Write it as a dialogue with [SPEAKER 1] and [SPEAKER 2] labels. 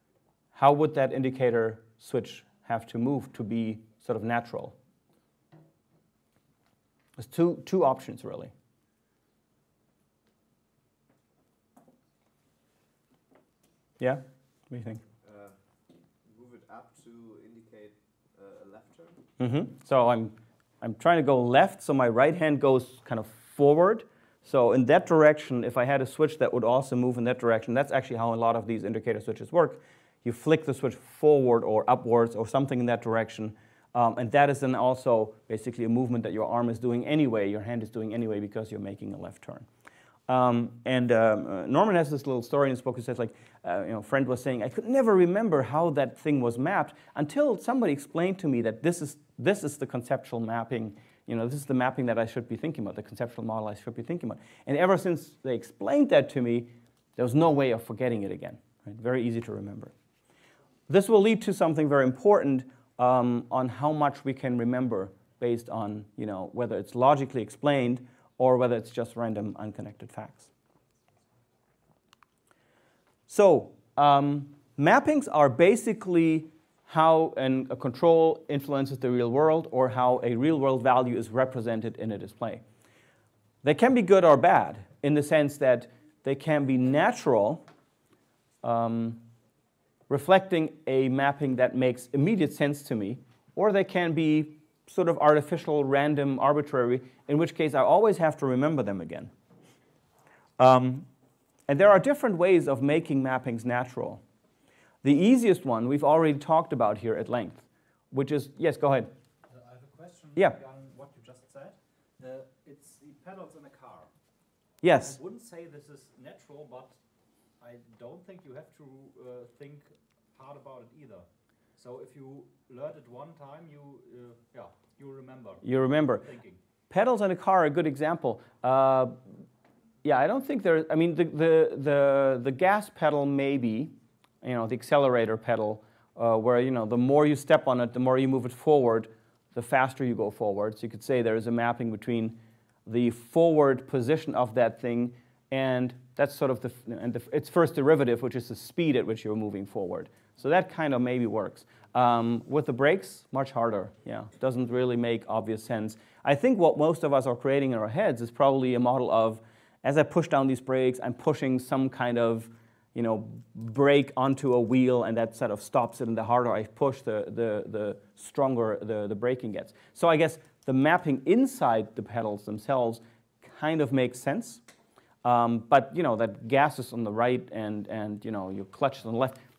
[SPEAKER 1] How would that indicator switch have to move to be sort of natural? There's two, two options, really. Yeah? What do you think?
[SPEAKER 2] Uh, move it up to indicate uh, a turn.
[SPEAKER 1] Mm-hmm. So I'm, I'm trying to go left, so my right hand goes kind of forward. So in that direction, if I had a switch that would also move in that direction, that's actually how a lot of these indicator switches work. You flick the switch forward or upwards or something in that direction, um, and that is then also basically a movement that your arm is doing anyway, your hand is doing anyway because you're making a left turn. Um, and uh, Norman has this little story in his book. He says, like, uh, you know, friend was saying, I could never remember how that thing was mapped until somebody explained to me that this is, this is the conceptual mapping. You know, this is the mapping that I should be thinking about, the conceptual model I should be thinking about. And ever since they explained that to me, there was no way of forgetting it again. Right? Very easy to remember. This will lead to something very important, um, on how much we can remember based on you know, whether it's logically explained or whether it's just random unconnected facts. So um, mappings are basically how an, a control influences the real world or how a real world value is represented in a display. They can be good or bad in the sense that they can be natural, um, reflecting a mapping that makes immediate sense to me, or they can be sort of artificial, random, arbitrary, in which case I always have to remember them again. Um, and there are different ways of making mappings natural. The easiest one we've already talked about here at length, which is, yes, go ahead.
[SPEAKER 3] Uh, I have a question
[SPEAKER 1] yeah.
[SPEAKER 3] regarding what you just said. Uh, it's the pedals in a car.
[SPEAKER 1] Yes.
[SPEAKER 3] I wouldn't say this is natural, but I don't think you have to uh, think hard about it either. So if you learn it one time, you uh, yeah you remember.
[SPEAKER 1] You remember.
[SPEAKER 3] Thinking.
[SPEAKER 1] Pedals on a car are a good example. Uh, yeah, I don't think there. I mean, the, the the the gas pedal maybe, you know, the accelerator pedal, uh, where you know the more you step on it, the more you move it forward, the faster you go forward. So you could say there is a mapping between the forward position of that thing and that's sort of the and the, its first derivative, which is the speed at which you're moving forward. So that kind of maybe works. Um, with the brakes, much harder. Yeah, doesn't really make obvious sense. I think what most of us are creating in our heads is probably a model of, as I push down these brakes, I'm pushing some kind of, you know, brake onto a wheel, and that sort of stops it. And the harder I push, the the the stronger the the braking gets. So I guess the mapping inside the pedals themselves kind of makes sense. Um, but you know that gas is on the right and and you know your clutch is on the left.